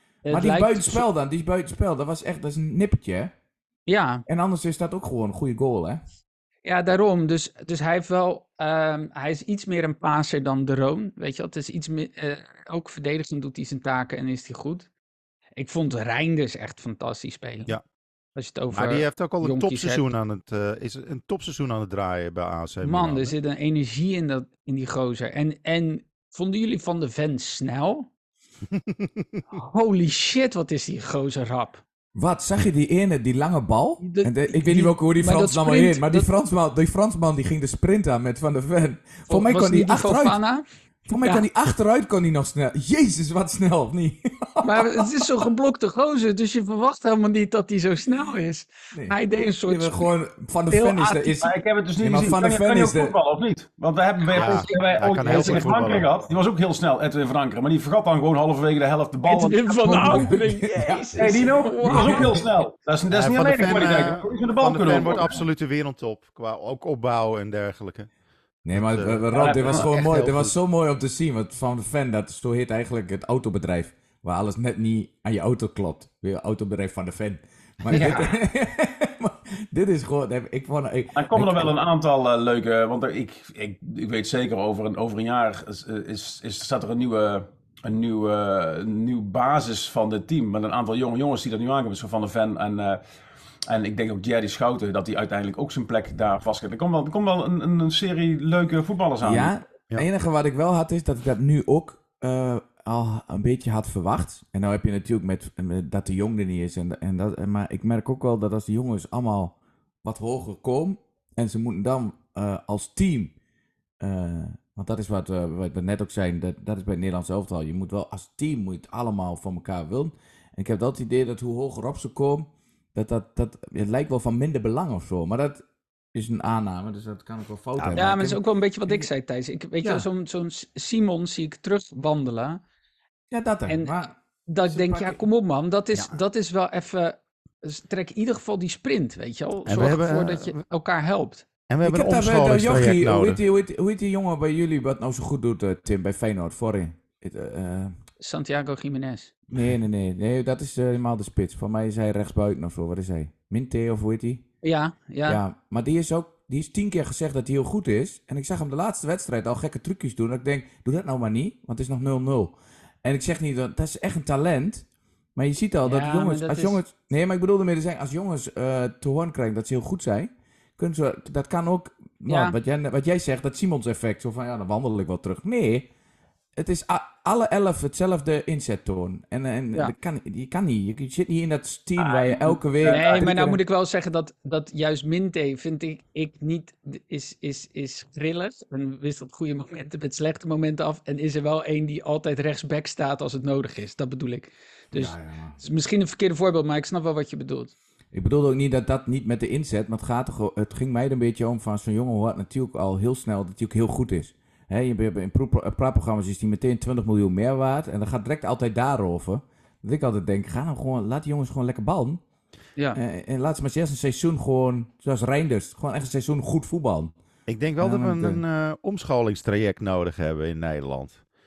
maar die is buitenspel dan, die is buitenspel. Dat was echt, dat is een nippertje, hè? Ja, En anders is dat ook gewoon een goede goal, hè? ja, daarom. Dus, dus hij heeft wel, ehm, hij is iets meer een paser dan de Roon. Weet je wel, het is iets meer, eh, ook verdedigend doet hij zijn taken en is hij goed. Ik vond Reinders echt fantastisch spelen. Ja. Als je het over, maar die heeft ook al een topseizoen aan het, eh, is een topseizoen aan het draaien bij AC Milan. man, er zit een energie in, dat, in die gozer. En, en vonden jullie van de vent snel? Holy shit, wat is die gozer rap. Wat, zag je die ene, die lange bal? De- en de- ik weet die- niet welke, hoe die Fransman maar sprint, heen, maar die, dat- Fransman, die Fransman die ging de sprint aan met Van der Ven. Voor mij kon die achteruit. Fofana? Voor mij Ja. kan die achteruit kon die nog snel. Jezus, wat snel, of niet? Maar het is zo'n geblokte gozer, dus je verwacht helemaal niet dat hij zo snel is. Nee. Hij deed een soort... gewoon Van heel Ven is, Maar ik heb het dus niet Ja, maar gezien. Van kan, kan Ven je is de- of niet? Want we hebben bij Ja, ons hebben wij hij ooit kan heel Edwin goed van Ankeren voetballen. gehad. Die was ook heel snel, Edwin van Ankeren. Maar die vergat dan gewoon halverwege de helft de bal. Edwin van Ankeren, jezus. Nee, die nog. Die was ook heel snel. Dat is, dat is Ja, niet alleen de eh, de Van de kunnen Ven wordt doen. absoluut de wereldtop. Qua ook opbouwen en dergelijke. Nee, maar Dat, eh, eh, Rob, ja, dit was gewoon mooi. Dit was zo mooi om te zien. Want Van de Ven, dat zo heet eigenlijk het autobedrijf. Waar alles net niet aan je auto klopt. Weer autobedrijf van de Ven. Maar, Ja. dit, maar dit is gewoon... Ik vond, ik, Er komen ik- er wel een aantal eh, leuke, want er, ik, ik, ik weet zeker over een, over een jaar is, is, is, staat er een nieuwe, een nieuwe, een nieuwe basis van het team. Met een aantal jonge jongens die er nu aankomen, zo van de Ven en, eh, en ik denk ook Jerry Schouten, dat hij uiteindelijk ook zijn plek daar vast Er komt wel, er komt wel een, een, een serie leuke voetballers aan. Ja, Ja. het enige wat ik wel had is dat ik dat nu ook eh, al een beetje had verwacht. En nou heb je natuurlijk met, met dat de jong er niet is. En, en dat, en- maar ik merk ook wel dat als de jongens allemaal wat hoger komen. En ze moeten dan eh, als team. eh, want dat is wat, we- wat we net ook zeiden. Dat, dat is bij het Nederlands elftal. Je moet wel als team moet je het allemaal voor elkaar willen. En ik heb het idee dat hoe hoger op ze komen. Dat, dat, dat, het lijkt wel van minder belang of zo. Maar dat is een aanname. Dus dat kan ook wel fout hebben. Ja, maar dat ik is ook wel een beetje wat ik zei, Thijs. Ik, weet je Ja. zo'n zo'n Simon zie ik terugwandelen. Ja, dat er. En- maar Dat ik denk, ja, kom op man. Dat is, Ja. dat is wel even... dus Trek in ieder geval die sprint, weet je wel. we Zorg hebben, ervoor eh, dat je elkaar helpt. En we Ik hebben heb een daar bij de omscholingstraject Jochie, hoe nodig. heet, die, hoe, heet, hoe heet die jongen bij jullie wat nou zo goed doet, eh, Tim, bij Feyenoord, voorin? Het, Santiago Jiménez. nee, nee, nee, nee, dat is eh, helemaal de spits. Voor mij is hij rechtsbuiten of zo, wat is hij? Minte of hoe heet hij? Ja, ja. Ja. maar die is ook, die is tien keer gezegd dat hij heel goed is. En ik zag hem de laatste wedstrijd al gekke trucjes doen. Dat ik denk, doe dat nou maar niet, want het is nog 0-0. En ik zeg niet, dat, dat is echt een talent. Maar je ziet al dat Ja, jongens, dat als is- jongens... Nee, maar ik bedoelde meer te zeggen, als jongens eh, te horen krijgen dat ze heel goed zijn... Kunnen ze, dat kan ook, Ja. wat, jij, wat jij zegt, dat Simons effect. Zo van, ja, dan wandel ik wel terug. Nee, het is alle elf hetzelfde inzettoon. En, en Ja. dat kan, je kan niet. Je zit niet in dat team Ah, waar je elke week... Nee, maar nou moet ik wel zeggen dat, dat juist Minte vind ik, ik niet, is, is, is grillig. En wist op goede momenten met slechte momenten af. En is er wel één die altijd rechtsback staat als het nodig is. Dat bedoel ik. Dus Ja, ja. het is misschien een verkeerde voorbeeld, maar ik snap wel wat je bedoelt. Ik bedoelde ook niet dat dat niet met de inzet, maar het, gaat het ging mij er een beetje om van zo'n jongen hoort natuurlijk al heel snel dat hij ook heel goed is. Hè, je bent in eh, praatprogramma's is die meteen 20 miljoen meer waard en dat gaat direct altijd daarover. Dat ik altijd denk, ga nou gewoon, laat die jongens gewoon lekker ballen. Ja. Eh, en laat ze maar eens een seizoen gewoon, zoals Reinders, gewoon echt een seizoen goed voetballen. Ik denk wel Ja, dat we een, eh, omscholingstraject nodig hebben in Nederland.